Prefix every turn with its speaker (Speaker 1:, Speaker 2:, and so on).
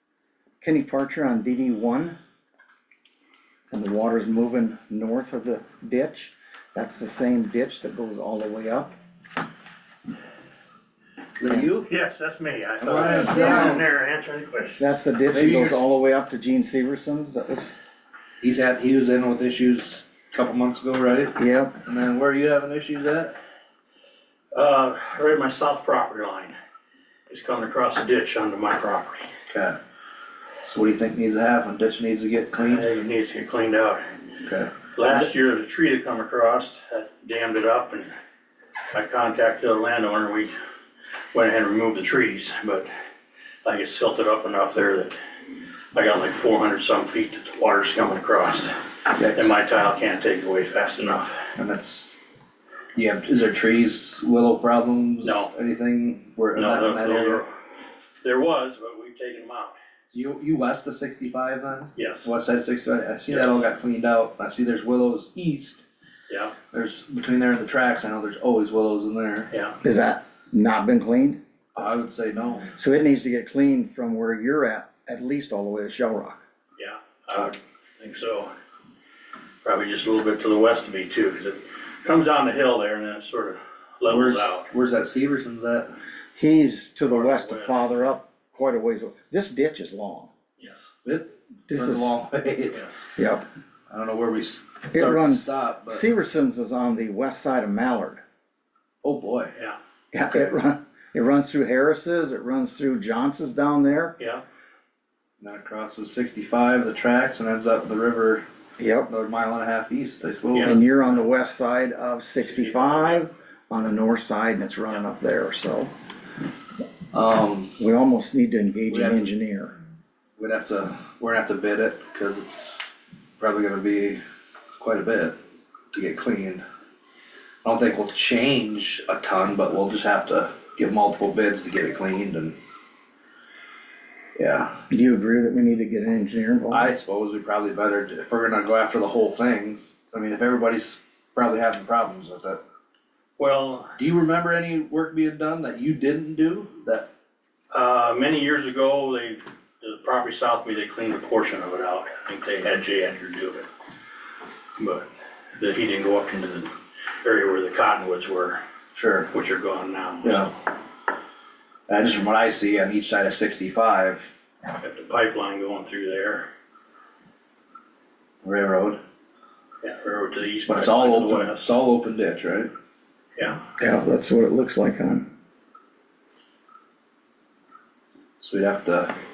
Speaker 1: Kenny Parcher on DD one. And the water's moving north of the ditch. That's the same ditch that goes all the way up.
Speaker 2: Lee, you?
Speaker 3: Yes, that's me. I
Speaker 2: All
Speaker 3: thought
Speaker 2: right,
Speaker 3: I was
Speaker 2: down.
Speaker 3: down there answering questions.
Speaker 1: That's the ditch that
Speaker 2: Maybe you're-
Speaker 1: goes all the way up to Gene Severson's. That was,
Speaker 2: He's had, he was in with issues a couple months ago, right?
Speaker 1: yep,
Speaker 2: And then where are you having issues at?
Speaker 3: Uh, right at my south property line. It's coming across a ditch onto my property.
Speaker 2: Okay. So what do you think needs to happen? Ditch needs to get cleaned?
Speaker 3: It needs to get cleaned out.
Speaker 2: Okay.
Speaker 3: Last year, there's a tree that come across, that dammed it up and I contacted the landowner. We went ahead and removed the trees, but I guess silted up enough there that I got like four hundred some feet that the water's coming across. And
Speaker 2: Okay.
Speaker 3: my tile can't take it away fast enough.
Speaker 2: And that's, yeah, is there trees, willow problems?
Speaker 3: No.
Speaker 2: Anything where, in
Speaker 3: No,
Speaker 2: that in
Speaker 3: there-
Speaker 2: that
Speaker 3: there,
Speaker 2: area?
Speaker 3: there was, but we've taken them out.
Speaker 2: You, you west of sixty-five then?
Speaker 3: Yes,
Speaker 2: West side of sixty-five, I see that all got cleaned out. I see there's willows east.
Speaker 3: yeah.
Speaker 2: There's, between there and the tracks, I know there's always willows in there.
Speaker 3: Yeah,
Speaker 1: is that not been cleaned?
Speaker 2: I would say no.
Speaker 1: So it needs to get cleaned from where you're at, at least all the way to Shell Rock.
Speaker 3: yeah, I would think so. Probably just a little bit to the west of me too, because it comes down the hill there and then it sort of
Speaker 2: Where's,
Speaker 3: levels out.
Speaker 2: where's that Severson's at?
Speaker 1: He's to the
Speaker 3: Farther
Speaker 1: west of
Speaker 3: west.
Speaker 1: Father Up, quite a ways. o- This ditch is long.
Speaker 3: Yes,
Speaker 2: It
Speaker 1: This
Speaker 2: runs
Speaker 1: is,
Speaker 2: a long ways.
Speaker 3: yes,
Speaker 1: yep.
Speaker 2: I don't know where we
Speaker 1: It
Speaker 2: start and
Speaker 1: runs,
Speaker 2: stop, but,
Speaker 1: Severson's is on the west side of Mallard.
Speaker 2: oh boy.
Speaker 3: yeah,
Speaker 1: Yeah, it run, it runs through Harris's, it runs through Johnson's down there.
Speaker 3: yeah,
Speaker 2: And That crosses sixty-five, the tracks, and ends up the river
Speaker 1: Yep.
Speaker 2: another mile and a half east, I suppose.
Speaker 1: And you're on the west side of sixty-five, on the north side, and it's running up there, so
Speaker 2: Um,
Speaker 1: we almost need to engage
Speaker 2: We have
Speaker 1: an
Speaker 2: to-
Speaker 1: engineer.
Speaker 2: we'd have to, we're gonna have to bid it, cause it's probably gonna be quite a bit to get cleaned. I don't think we'll change a ton, but we'll just have to get multiple bids to get it cleaned and. Yeah.
Speaker 1: Do you agree that we need to get an engineer
Speaker 2: I
Speaker 1: involved?
Speaker 2: suppose we probably better, if we're gonna go after the whole thing, I mean, if everybody's probably having problems with it.
Speaker 3: well,
Speaker 2: Do you remember any work being done that you didn't do, that,
Speaker 3: uh, many years ago, they, the property south of me, they cleaned a portion of it out. I think they had Jay Edgar do it. But that he didn't go up into the area where the cottonwoods were,
Speaker 2: sure,
Speaker 3: which are gone now. so.
Speaker 2: yeah. Uh, just from what I see on each side of sixty-five
Speaker 3: Got the pipeline going through there,
Speaker 2: railroad,
Speaker 3: yeah, railroad to the east.
Speaker 2: but it's all
Speaker 3: pipeline to the
Speaker 2: open,
Speaker 3: west.
Speaker 2: it's all open ditch, right?
Speaker 3: Yeah.
Speaker 1: Yeah, that's what it looks like on,
Speaker 2: So we'd have to,